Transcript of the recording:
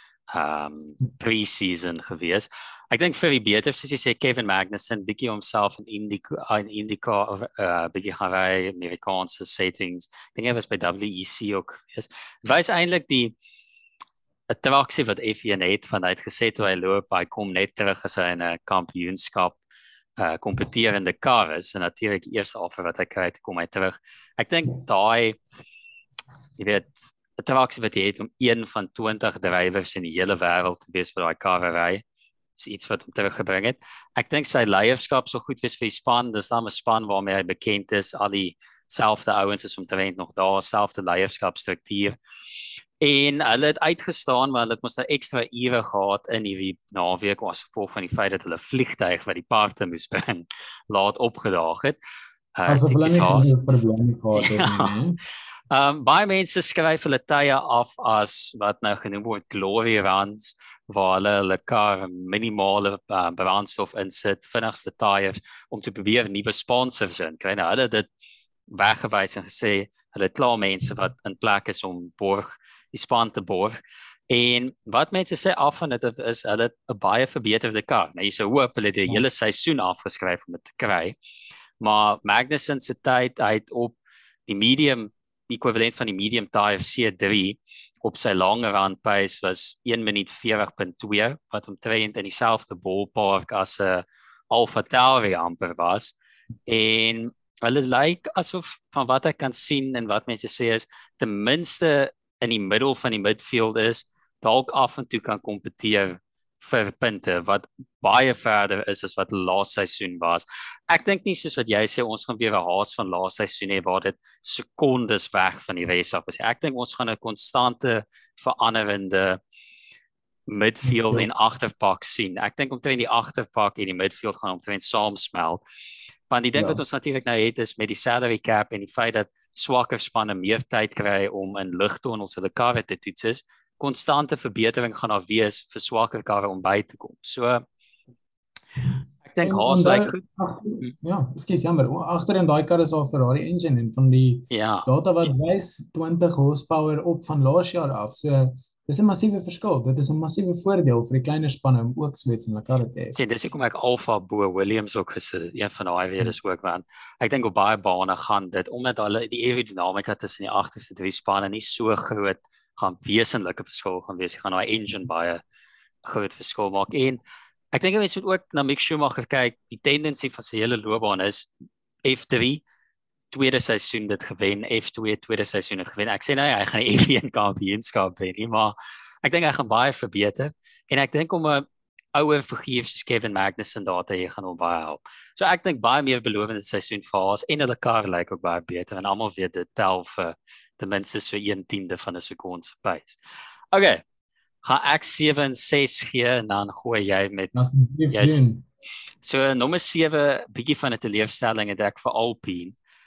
um pre-season gewees. Ek dink vir die beter soos jy sê Kevin Magnussen bietjie homself in Indica in Indica uh bietjie Hawaii Amerikaanse settings. Ek dink hy was by WEC ook gewees. Wys eintlik die attraksie wat F1 het van hy het gesê toe hy loop, hy kom net terug as hy in 'n kampioenskap uh kompeterende kar is en natuurlik die eerste offer wat hy kry te kom hy terug. Ek dink daai jy weet atraksie wat jy het om een van 20 drywers in die hele wêreld te wees vir daai karrery is iets wat hom teruggebring het. Ek dink sy leierskap sou goed wees vir die span. Dis dan 'n span waarmee hy bekend is. Al die selfde ouens is omtrent nog daar, selfde leierskapstruktuur en hulle het uitgestaan maar hulle het mos nou ekstra ure gehad in hierdie naweek as gevolg van die feit dat hulle vliegtyg wat die paarte moes bring laat opgedaag het. Uh, As hulle nie 'n probleem gehad het ja. nie. Ehm um, baie mense skryf hulle tye af as wat nou genoem word glory runs waar hulle hulle kar minimale uh, brandstof insit, vinnigste tyres om te probeer nuwe sponsors in kry. Nou hulle het dit weggewys en gesê hulle klaar mense wat in plek is om borg die span te borg. En wat mense sê af van dit is hulle 'n baie verbeterde kar. Nou jy sou hoop hulle het die ja. hele seisoen afgeskryf om dit te kry. Maar Magnussen se tyd uit op die medium ekwivalent van die medium tire C3 op sy lange run pace was 1 minuut 40.2 wat omtrent in dieselfde ballpark as 'n Alfa Tauri amper was. En hulle lyk asof van wat ek kan sien en wat mense sê is ten minste in die middel van die midfield is, dalk af en toe kan kompeteer vir punte wat baie verder is as wat laaste seisoen was. Ek dink nie soos wat jy sê ons gaan weer 'n haas van laaste seisoen hê waar dit sekondes weg van die res af is. Ek dink ons gaan 'n konstante veranderende midfield en agterpak sien. Ek dink omtrent die agterpak en die midfield gaan omtrent saamsmelt. Want die ding ja. wat ons natuurlik nou het is met die salary cap en die feit dat swakker spanne meer tyd kry om in ligtunnels hulle karre te toets konstante verbetering gaan daar wees vir swakker karre om by te kom. So ek dink Haas lyk goed. Hm. Ja, ekskuus jammer. Agter in daai kar is al Ferrari engine en van die ja. data wat wys 20 horsepower op van laas jaar af. So dis 'n massiewe verskil. Dit is 'n massiewe voordeel vir die kleiner spanne om ook swets hulle karre te hê. Sien, dis hoekom ek Alfa bo Williams ook gesit het. Een van daai weer is ook want ek dink op baie bane gaan dit omdat hulle die aerodinamika tussen die agterste drie spanne nie so groot gaan wesenlike verskil gaan wees. Jy gaan daai engine baie groot verskil maak. En ek dink mense moet ook na Mick Schumacher kyk. Die tendensie van sy hele loopbaan is F3 tweede seisoen dit gewen, F2 tweede seisoen het gewen. Ek sê nou hy gaan die F1 kampioenskap wen, nie, maar ek dink hy gaan baie verbeter. En ek dink om 'n ouer figuur soos Kevin Magnussen daar te hê gaan hom baie help. So ek dink baie meer belovende seisoen vir Haas en hulle kar lyk ook baie beter en almal weet dit tel vir ten minste so 1/10de van 'n sekonde se pace. Okay. Gaan ek 7 en 6 gee en dan gooi jy met yes. So nommer 7 bietjie van 'n teleurstelling het ek vir Alpine.